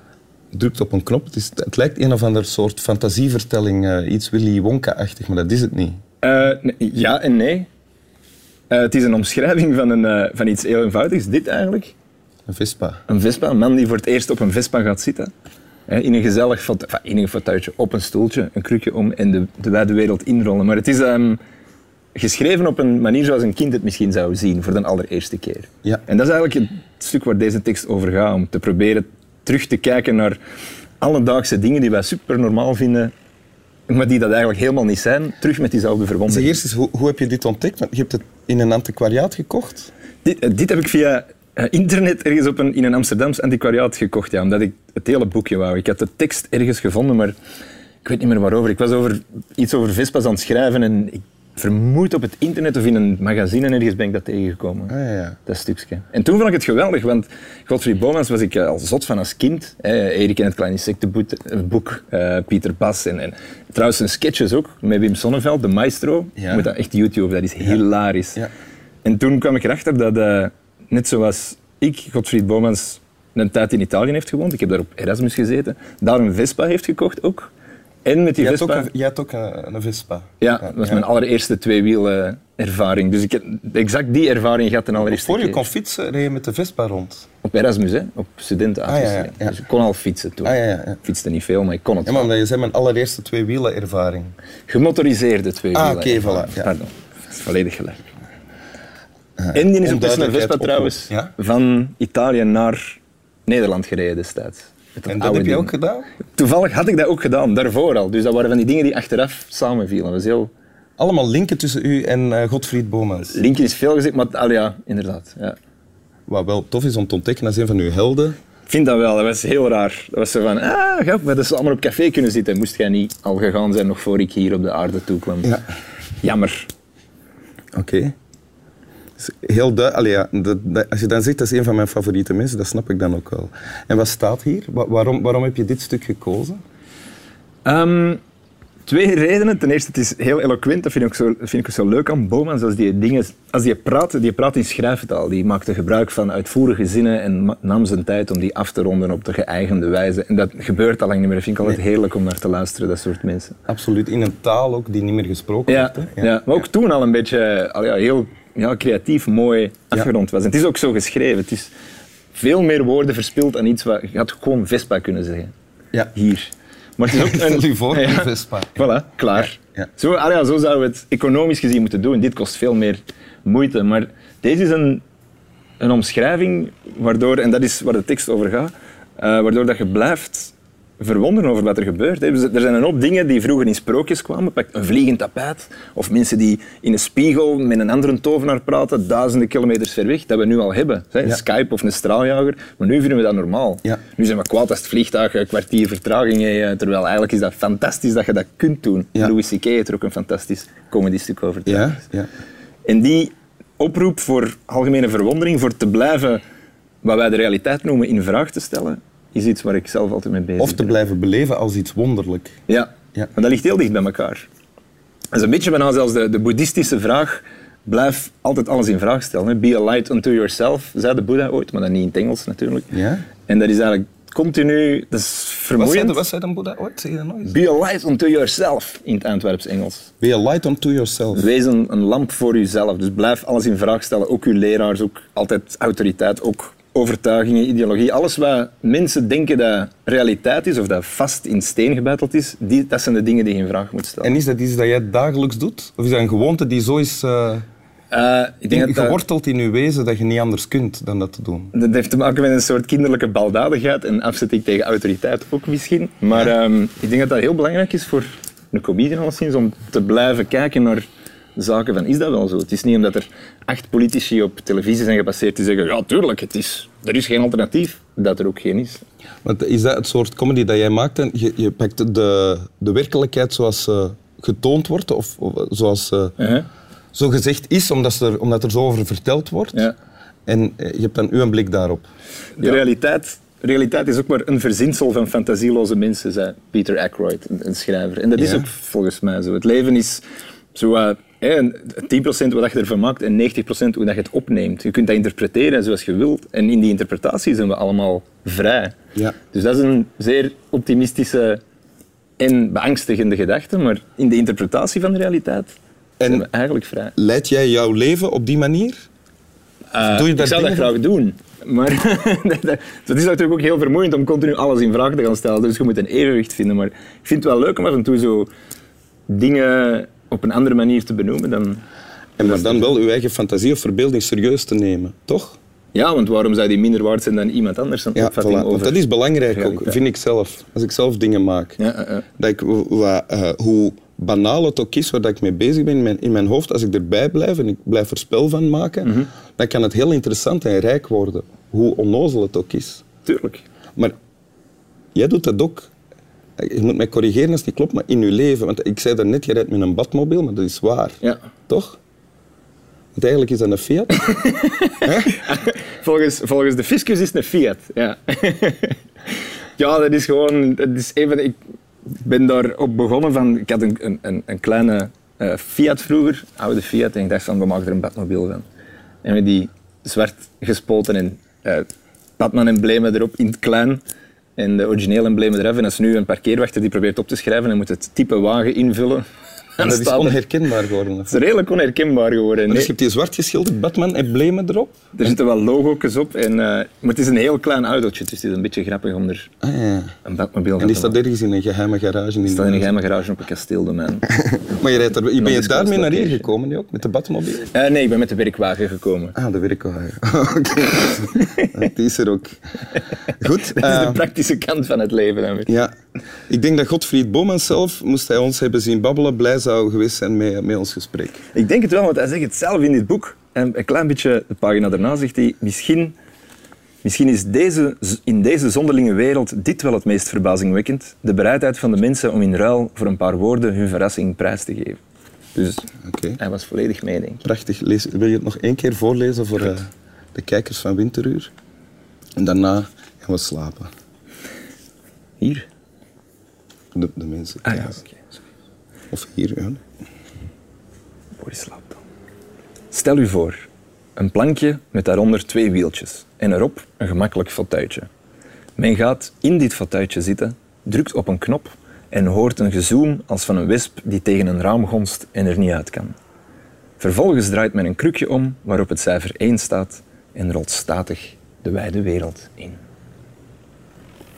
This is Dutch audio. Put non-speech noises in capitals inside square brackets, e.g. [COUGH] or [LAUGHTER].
drukt op een knop. Het, is, het lijkt een of ander soort fantasievertelling, eh, iets Willy Wonka-achtig, maar dat is het niet. Eh, nee, ja en nee. Eh, het is een omschrijving van, een, eh, van iets heel eenvoudigs, dit eigenlijk. Een Vespa. Een Vespa, een man die voor het eerst op een Vespa gaat zitten. Hè, in een gezellig fat- enfin, in een fatuitje, op een stoeltje, een krukje om en de, de wijde wereld inrollen. Maar het is ehm, geschreven op een manier zoals een kind het misschien zou zien voor de allereerste keer. Ja. En dat is eigenlijk het stuk waar deze tekst over gaat, om te proberen terug te kijken naar alledaagse dingen die wij super normaal vinden, maar die dat eigenlijk helemaal niet zijn, terug met diezelfde Zeg verwondering. eerst eens, hoe, hoe heb je dit ontdekt? Want je hebt het in een antiquariaat gekocht. Dit, eh, dit heb ik via eh, internet ergens op een, in een Amsterdams antiquariaat gekocht, ja, omdat ik het hele boekje wou. Ik had de tekst ergens gevonden, maar ik weet niet meer waarover. Ik was over, iets over Vespa's aan het schrijven en ik vermoed op het internet of in een magazine ergens ben ik dat tegengekomen. Ah, ja, ja. Dat stukje. En toen vond ik het geweldig, want Godfried Bomans was ik eh, al zot van als kind. hè. Erik en het Kleine Insectenboek, eh Pieter Bas en, en trouwens zijn sketches ook, met Wim Sonneveld, de maestro. Ja. Je Moet dat echt YouTube, dat is hilarisch. Ja. En toen kwam ik erachter dat, eh, net zoals ik, Godfried Bomans, een tijd in Italië heeft gewoond, ik heb daar op Erasmus gezeten, daar een Vespa heeft gekocht ook. En met die Je had ook, Vespa... een, je had ook een, een Vespa. Ja, dat was Ja. mijn allereerste tweewielen ervaring. Dus ik heb exact die ervaring gehad de allereerste Voor je keer. kon fietsen, reed je met de Vespa rond. Op Erasmus, hè? op studentenuitwisseling. Ah, ja, ja, ja. Dus ik kon al fietsen toen. Ah, ja, ja, ja. Ik fietste niet veel, maar ik kon het. Ja, maar omdat je zei mijn allereerste tweewielenervaring. Gemotoriseerde twee Ah, oké, voilà, ja. Eh, Pardon, Het is volledig gelijk. en die is op de onduidelijkheid Vespa op- trouwens ja? van Italië naar Nederland gereden destijds. Met En dat oude heb je ding. ook gedaan? Toevallig had ik dat ook gedaan, daarvoor al. Dus dat waren van die dingen die achteraf samenvielen. Dat was heel... Allemaal linken tussen u en eh, Godfried Bomans. Linken is veel gezegd, maar al ja, inderdaad. Ja. Wat wel tof is om te ontdekken, dat is een van uw helden. Ik vind dat wel, dat was heel raar. Dat was zo van, ah, ga, we hadden allemaal op café kunnen zitten. Moest jij niet al gegaan zijn nog voor ik hier op de aarde toe kwam. Ja. Jammer. Oké. Dus Heel duidelijk. Ja, dat- dat- als je dan zegt dat is een van mijn favoriete mensen, dat snap ik dan ook wel. En wat staat hier? Wa- waarom, waarom heb je dit stuk gekozen? Ehm, twee redenen. Ten eerste, het is heel eloquent. Dat vind ik, zo, vind ik ook zo leuk aan Bowman. Als die dingen, als die praat, die praat in schrijftaal. Die maakte gebruik van uitvoerige zinnen en ma- nam zijn tijd om die af te ronden op de geëigende wijze. En dat gebeurt al lang niet meer. Dat vind ik altijd heerlijk om naar te luisteren, dat soort mensen. Absoluut. In een taal ook die niet meer gesproken Ja, wordt. hè? ja. maar ook toen al een beetje al ja, heel ja, creatief, mooi afgerond was. En het is ook zo geschreven. Het is veel meer woorden verspild aan iets wat je had gewoon Vespa kunnen zeggen. ja. Hier. Maar [LAUGHS] het is ook Stel u voor, een Vespa. Voilà, klaar. Ja, ja. Zo, ah ja, zo zouden we het economisch gezien moeten doen. Dit kost veel meer moeite. Maar deze is een een omschrijving waardoor, en dat is waar de tekst over gaat, eh, waardoor dat je blijft verwonderen over wat er gebeurt. hè. Dus Er zijn een hoop dingen die vroeger in sprookjes kwamen. Pak een vliegend tapijt, of mensen die in een spiegel met een andere tovenaar praten, duizenden kilometers ver weg, dat we nu al hebben. hè. Een Skype of een straaljager, maar nu vinden we dat normaal. Ja. Nu zijn we kwaad als het vliegtuig een kwartier vertraging heeft, eh, terwijl eigenlijk is dat fantastisch dat je dat kunt doen. Ja. Louis C.K. heeft er ook een fantastisch comedy stuk over. Ja, ja. En die oproep voor algemene verwondering, voor te blijven wat wij de realiteit noemen in vraag te stellen, is iets waar ik zelf altijd mee bezig Of te ben. blijven beleven als iets wonderlijk. Ja, Ja. maar dat ligt heel dicht bij elkaar. Dat is een beetje bijna zelfs de, de boeddhistische vraag. Blijf altijd alles in vraag stellen. Hè. Be a light unto yourself, zei de Boeddha ooit, maar dan niet in het Engels natuurlijk. Ja. En dat is eigenlijk continu, dat is Wat zei, vermoeiend. de- wat zei dan Boeddha ooit? Zeg je dat nog eens? Be a light unto yourself in het Antwerps Engels. Be a light unto yourself. Wees een, een lamp voor jezelf. Dus blijf alles in vraag stellen. Ook uw leraars, ook altijd autoriteit, ook overtuigingen, ideologie. Alles wat mensen denken dat realiteit is of dat vast in steen gebeiteld is, die, dat zijn de dingen die je in vraag moet stellen. En is dat iets dat jij dagelijks doet? Of is dat een gewoonte die zo is eh, Eh, ik denk dat dat, geworteld in je wezen dat je niet anders kunt dan dat te doen? dat heeft te maken met een soort kinderlijke baldadigheid en afzetting tegen autoriteit ook misschien. Maar ehm, ik denk dat dat heel belangrijk is voor een comedian alleszins, om te blijven kijken naar zaken van is dat wel zo? Het is niet omdat er acht politici op televisie zijn gepasseerd die zeggen ja tuurlijk, het is, er is geen alternatief, dat er ook geen is. Want is dat het soort comedy dat jij maakt? En je, je pakt de, de werkelijkheid zoals ze getoond wordt, of, of zoals ze Uh-huh. zo gezegd is, omdat, ze er, omdat er zo over verteld wordt. Ja. En eh, je hebt dan uw blik daarop. De realiteit, realiteit is ook maar een verzinsel van fantasieloze mensen, zei Peter Ackroyd, een, een schrijver. En dat is Ja. ook volgens mij zo. Het leven is zo, eh, hè, een- 10% wat je ervan maakt en 90% hoe dat je het opneemt. Je kunt dat interpreteren zoals je wilt. En in die interpretatie zijn we allemaal vrij. Ja. Dus dat is een zeer optimistische en beangstigende gedachte. Maar in de interpretatie van de realiteit zijn En- we eigenlijk vrij. Leid jij jouw leven op die manier? Eh, Doe je ik dat zou dat ding- graag doen. Maar [LAUGHS] dat- dat- dat is natuurlijk ook heel vermoeiend om continu alles in vraag te gaan stellen. Dus je moet een evenwicht vinden. Maar ik vind het wel leuk om af en toe zo dingen op een andere manier te benoemen dan... En maar dan wel uw eigen fantasie of verbeelding serieus te nemen, toch? Ja, want waarom zou die minder waard zijn dan iemand anders? Een Ja, voilà. opvatting Want over... dat is belangrijk ook, realiteit. vind ik zelf. Als ik zelf dingen maak. Ja, eh, eh. Dat ik, w- wa- eh, hoe banaal het ook is waar dat ik mee bezig ben in mijn, in mijn hoofd, als ik erbij blijf en ik blijf er spel van maken, Mhm. dan kan het heel interessant en rijk worden. Hoe onnozel het ook is. Tuurlijk. Maar jij doet dat ook. Je moet mij corrigeren als het niet klopt, maar in je leven. Want ik zei daarnet, je rijdt met een badmobiel, maar dat is waar. Ja. Toch? Want eigenlijk is dat een [LAUGHS] Fiat. Volgens, volgens de fiscus is het een Fiat. Ja, [LAUGHS] ja dat is gewoon. Dat is even, ik ben daarop begonnen van. Ik had een, een- een, een kleine eh, Fiat vroeger, oude Fiat, en ik dacht van we maken er een Batmobile van. En met die zwart gespoten en eh Batman-emblemen erop in het klein. En de originele emblemen eraf. En als nu een parkeerwachter die probeert op te schrijven en moet het type wagen invullen, [LAUGHS] dan En dat is staat er- het onherkenbaar geworden. is redelijk onherkenbaar geworden. Dus Nee. je hebt die zwart geschilderd Batman-emblemen erop. Er zitten wel logo's op, en, eh, maar het is een heel klein autootje, dus het is een beetje grappig om er Ah, ja. een Batmobile En van die te staat maken. ergens in een geheime garage. In Die staat in een geheime garage op een kasteeldomein. Maar je rijdt er, ben je is het daarmee naar hier location. gekomen, nu ook? Met de Batmobile? [LAUGHS] Eh nee, ik ben met de werkwagen gekomen. Ah, de [LAUGHS] [LAUGHS] werkwagen. Oké. Die is er ook. Goed. Dat is eh, de praktische kant van het leven. Dan weer. ja. Ik denk dat Godfried Boman zelf, moest hij ons hebben zien babbelen, blij zou geweest zijn met, met ons gesprek. Ik denk het wel, want hij zegt het zelf in dit boek. En een klein beetje, de pagina daarna zegt hij, misschien, misschien is deze, in deze zonderlinge wereld dit wel het meest verbazingwekkend. De bereidheid van de mensen om in ruil voor een paar woorden hun verrassing prijs te geven. Dus Oké. hij was volledig mee, denk ik. Prachtig. Lees, wil je het nog één keer voorlezen voor eh, de kijkers van Winteruur? En daarna gaan we slapen. Hier? De, de mensen. Ah ja, thuis. oké. sorry. Of hier, ja. Boris slaapt dan. Stel u voor, een plankje met daaronder twee wieltjes en erop een gemakkelijk fauteuiltje. Men gaat in dit fauteuiltje zitten, drukt op een knop en hoort een gezoem als van een wesp die tegen een raam gonst en er niet uit kan. Vervolgens draait men een krukje om waarop het cijfer 1 staat en rolt statig de wijde wereld in.